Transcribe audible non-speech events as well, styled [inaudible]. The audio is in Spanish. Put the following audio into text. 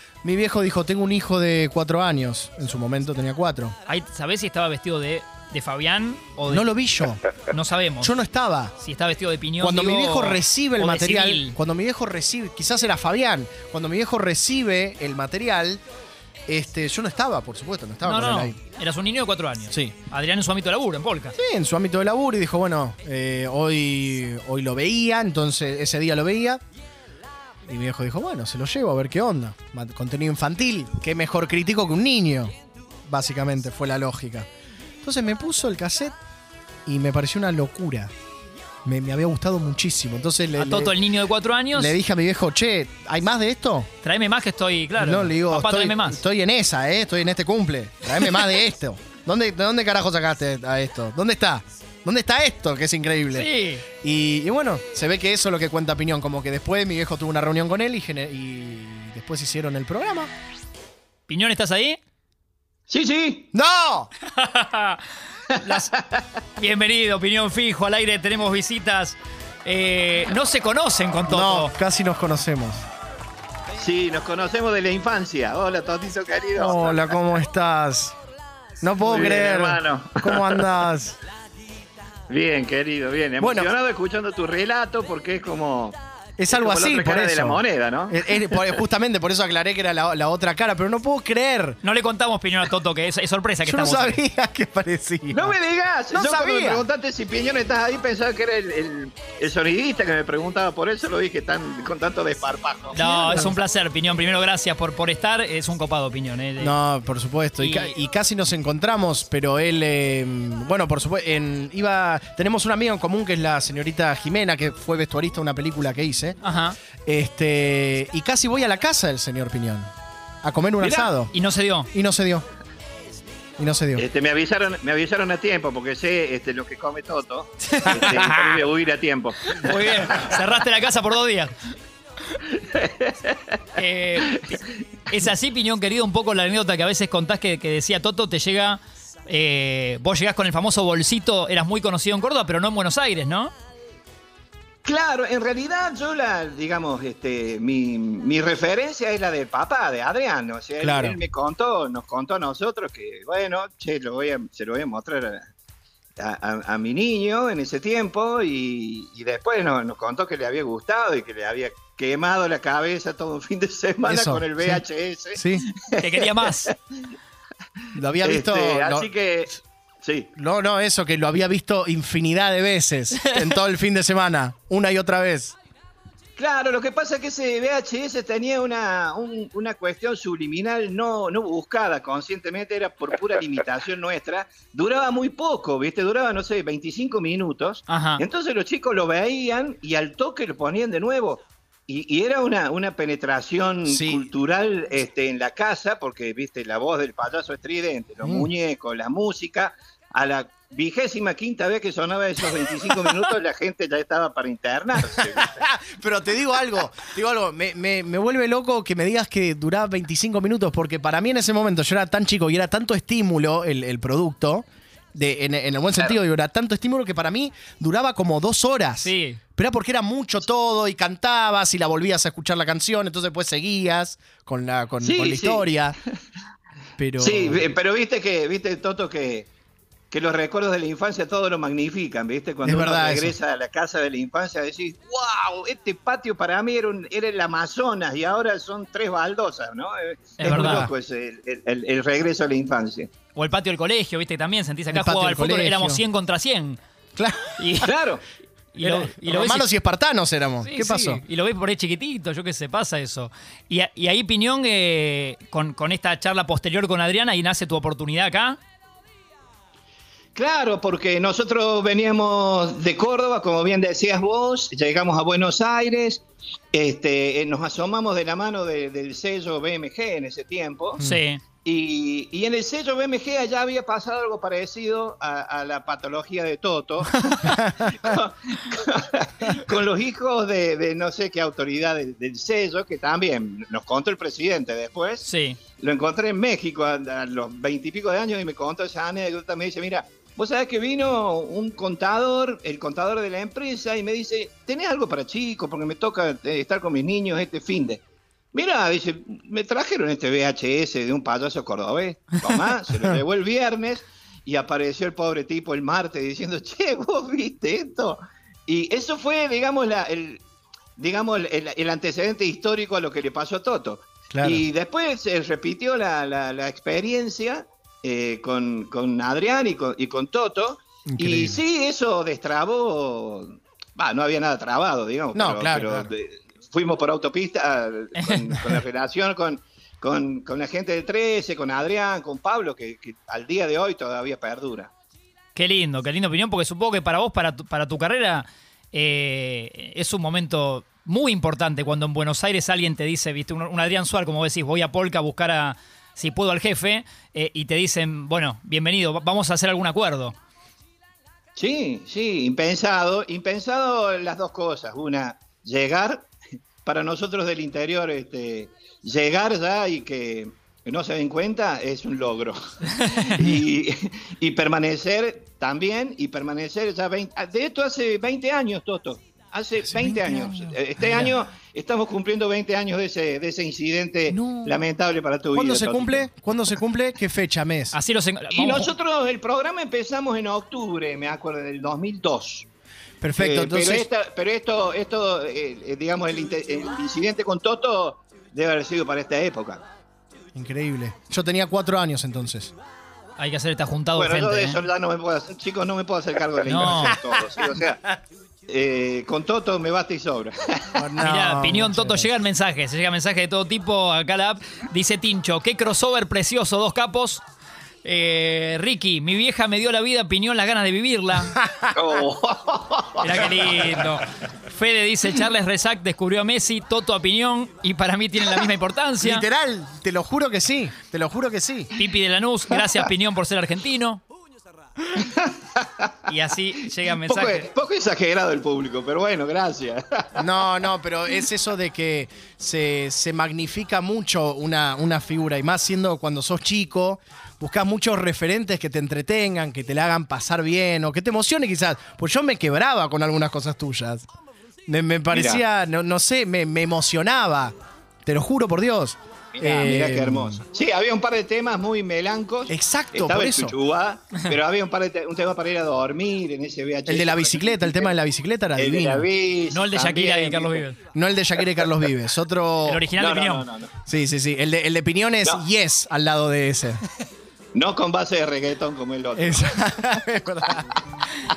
Mi viejo dijo, tengo un hijo de cuatro años, en su momento tenía cuatro. Ahí, ¿Sabés si estaba vestido de, de Fabián o de.? No lo vi yo, No sabemos. yo no estaba. Si está vestido de piñón. Cuando mi viejo recibe el o de material, civil. cuando mi viejo recibe, quizás era Fabián, cuando mi viejo recibe el material, este, yo no estaba, por supuesto, no estaba No, con no, él no. ahí. Eras un niño de cuatro años. Sí. Adrián en su ámbito de laburo, en Polka. Sí, en su ámbito de laburo y dijo, bueno, eh, hoy, hoy lo veía, entonces ese día lo veía. Y mi viejo dijo, bueno, se lo llevo a ver qué onda. Contenido infantil, qué mejor crítico que un niño. Básicamente fue la lógica. Entonces me puso el cassette y me pareció una locura. Me, me había gustado muchísimo. Entonces le, A Toto, le- el niño de cuatro años. le dije a mi viejo, che, ¿hay más de esto? Tráeme más que estoy, claro. no, le digo, Papá, estoy, tráeme más. estoy en esa, ¿eh? Estoy en este cumple. Tráeme más de esto. ¿Dónde, ¿De dónde carajo sacaste a esto? ¿Dónde está? ¿Dónde está esto? Que es increíble. Sí. Y, y bueno, se ve que eso es lo que cuenta Piñón. Como que después mi viejo tuvo una reunión con él y, después hicieron el programa. Piñón, ¿estás ahí? Sí, sí. ¡No! [laughs] Las- Bienvenido, Piñón Fijo. Al aire tenemos visitas. Eh, no se conocen con Toto. No, casi nos conocemos. Sí, nos conocemos de la infancia. Hola, Totito querido. Hola, ¿cómo estás? No puedo Muy bien, creer. hermano. ¿Cómo andás? [laughs] Bien, querido, bien. Bueno. Emocionado escuchando tu relato porque es como. Es algo como la así, otra por cara eso. de la moneda, ¿no? Es- es- por- justamente por eso aclaré que era la, la otra cara, pero no puedo creer. No le contamos Piñón a Toto, que es, es sorpresa que Yo no estamos. sabía que parecía. No me digas. No Yo cuando me sabía. preguntaste si Piñón estás ahí, pensaba que era el, el- el sonidista que me preguntaba. Por eso lo dije tan, con tanto desparpajo. No, es un placer, Piñón. Primero, gracias por, por estar. Es un copado, Piñón. eh. No, por supuesto. Y, Y- ca- y casi nos encontramos, pero él, eh, bueno, por supuesto, en, iba, tenemos una amiga en común que es la señorita Jimena, que fue vestuarista de una película que hice. Ajá. Este, y casi voy a la casa del señor Piñón a comer un Mirá. asado. Y no se dio. Y no se dio. Y no se dio. Este, me avisaron, me avisaron a tiempo porque sé este, lo que come Toto. [laughs] Este, voy a huir a tiempo. Muy bien. Cerraste la casa por dos días. [laughs] Eh, es así, Piñón querido, un poco la anécdota que a veces contás que, que decía Toto, te llega eh, vos llegás con el famoso bolsito, eras muy conocido en Córdoba, pero no en Buenos Aires, ¿no? Claro, en realidad yo la, digamos, este, mi, mi referencia es la del papá, de Adrián. O sea, él- Claro. él, me contó, nos contó a nosotros que, bueno, che, lo voy a, se lo voy a mostrar a, a- a mi niño en ese tiempo y, y después nos, nos contó que le había gustado y que le había quemado la cabeza todo un fin de semana Eso, con el. VHS. Sí, [laughs] Que quería más. lo había visto. Este, así que, sí. No, no, eso, que lo había visto infinidad de veces en todo el fin de semana, una y otra vez. Claro, lo que pasa es que ese VHS tenía una, un- una cuestión subliminal no, no buscada conscientemente, era por pura [laughs] limitación nuestra. Duraba muy poco, ¿viste? Duraba, no sé, 25 minutos. Ajá. Entonces los chicos lo veían y al toque lo ponían de nuevo. Y, y era una, una penetración Sí. cultural este, en la casa, porque, viste, la voz del payaso estridente, los Mm. muñecos, la música. A la vigésima quinta vez que sonaba esos 25 [laughs] minutos, la gente ya estaba para internarse. [laughs] Pero te digo algo, te digo algo, me, me- me vuelve loco que me digas que duraba 25 minutos, porque para mí en ese momento yo era tan chico y era tanto estímulo el, el producto, de, en, en el buen Claro. sentido, digo, era tanto estímulo que para mí duraba como dos horas. Sí. Pero era porque era mucho todo y cantabas y la volvías a escuchar la canción, entonces después seguías con la, con, Sí, con la sí. historia. [laughs] Pero... Sí, pero viste que, viste, Toto, que, que los recuerdos de la infancia todo lo magnifican, ¿viste? Cuando Es uno verdad eso. regresa a la casa de la infancia decís, wow, este patio para mí era, un- era el Amazonas y ahora son tres baldosas, ¿no? Es muy verdad. loco ese, el, el- el regreso a la infancia. O el patio del colegio, ¿viste? También sentís acá jugaba al fútbol, éramos 100 contra 100. Claro. Y, [laughs] Claro. y lo, y lo ves Romanos y espartanos éramos. Sí, ¿Qué sí, pasó? Y lo ves por ahí chiquitito, yo qué sé, pasa eso. Y, a- y ahí, Piñón, eh, con, con esta charla posterior con Adriana, ahí nace tu oportunidad acá. Claro, porque nosotros veníamos de Córdoba, como bien decías vos, llegamos a Buenos Aires, este, eh, nos asomamos de la mano de- del sello BMG en ese tiempo. Sí. Y, y en el sello BMG allá había pasado algo parecido a, a la patología de Toto, con, [laughs] con- con los hijos de, de no sé qué autoridad del, del sello, que también nos contó el presidente después. Sí. Lo encontré en México a, a los veintipico de años y me contó esa anécdota. Me dice, mira, vos sabés que vino un contador, el contador de la empresa, y me dice, ¿tenés algo para chicos? Porque me toca eh, estar con mis niños este fin de... Mira, dice, me trajeron este VHS de un payaso cordobés. Tomá, [laughs] se lo llevó el viernes y apareció el pobre tipo el martes diciendo, che, vos viste esto. Y eso fue, digamos, la, el, digamos el, el antecedente histórico a lo que le pasó a Toto. Claro. Y después se repitió la, la- la experiencia eh, con, con Adrián y con, y con Toto. Increíble. Y sí, eso destrabó. No había nada trabado, digamos. No, pero, claro, pero claro. de- fuimos por autopista eh, con, [laughs] con la relación con, con, con la gente del 13, con Adrián, con Pablo, que, que al día de hoy todavía perdura. Qué lindo, qué lindo opinión, porque supongo que para vos, para tu, para tu carrera, eh, es un momento muy importante cuando en Buenos Aires alguien te dice, viste, un, un Adrián Suárez, como decís, voy a Polka a buscar a, si puedo, al jefe, eh, y te dicen, bueno, bienvenido, va- vamos a hacer algún acuerdo. Sí, sí, impensado. Impensado las dos cosas. Una, llegar, [laughs] para nosotros del interior, este, llegar ya y que no se den cuenta es un logro. [laughs] y, y permanecer también, y permanecer ya 20, de esto hace 20 años, Toto. Hace, Hace 20, 20 años. años. Este Mirá. año estamos cumpliendo 20 años de ese, de ese incidente No. lamentable para tu vida. ¿Cuándo se Totito. cumple? ¿Cuándo se cumple? ¿Qué fecha, mes? Así los en- Y nosotros el programa empezamos en octubre, me acuerdo, del 2002. Perfecto, Eh, entonces. pero, esta- pero esto, esto eh, eh, digamos, el, incidente con Toto debe haber sido para esta época. Increíble. Yo tenía cuatro años entonces. Hay que hacer esta juntada bueno, yo urgente. de ¿eh? eso ya no me puedo hacer, chicos, no me puedo hacer cargo de la No. todo, ¿sí? O sea, [laughs] eh, con Toto me basta y sobra. [laughs] Mirá, Piñón, muchas Toto, gracias. llegan mensajes, llega mensajes de todo tipo acá a la app. Dice Tincho, qué crossover precioso, dos capos. Eh, Ricky, mi vieja me dio la vida, Piñón, las ganas de vivirla. [laughs] Oh. Mirá qué lindo. Fede dice, Charles Rezac descubrió a Messi, Toto a Piñón, y para mí tienen la misma importancia. Literal, te lo juro que sí. Te lo juro que sí. Pipi de Lanús, gracias Piñón por ser argentino. [laughs] Y así llegan Poco, mensajes. poco exagerado el público, pero bueno, gracias. [laughs] No, no, pero es eso de que se, se magnifica mucho una, una figura y más siendo cuando sos chico, buscas muchos referentes que te entretengan, que te la hagan pasar bien o que te emocione quizás. Pues yo me quebraba con algunas cosas tuyas. Me, me parecía, no, no sé, me, me emocionaba. Te lo juro por Dios. Mirá, mirá Eh, qué hermoso. Sí, había un par de temas muy melancos. Exacto, Estaba por eso. Chuchubá, pero había un par de te- un tema para ir a dormir en ese VHS. El de la bicicleta, el tema de la bicicleta era El de divino. la bici No el de Shakira también, y Carlos. Vives. No el de Shakira y Carlos Vives, otro... El original No, de Piñón. no, no, no. Sí, sí, sí. El de, el de Piñón es No. Yes al lado de ese. No con base de reggaetón como el otro. Es, [laughs] es verdad.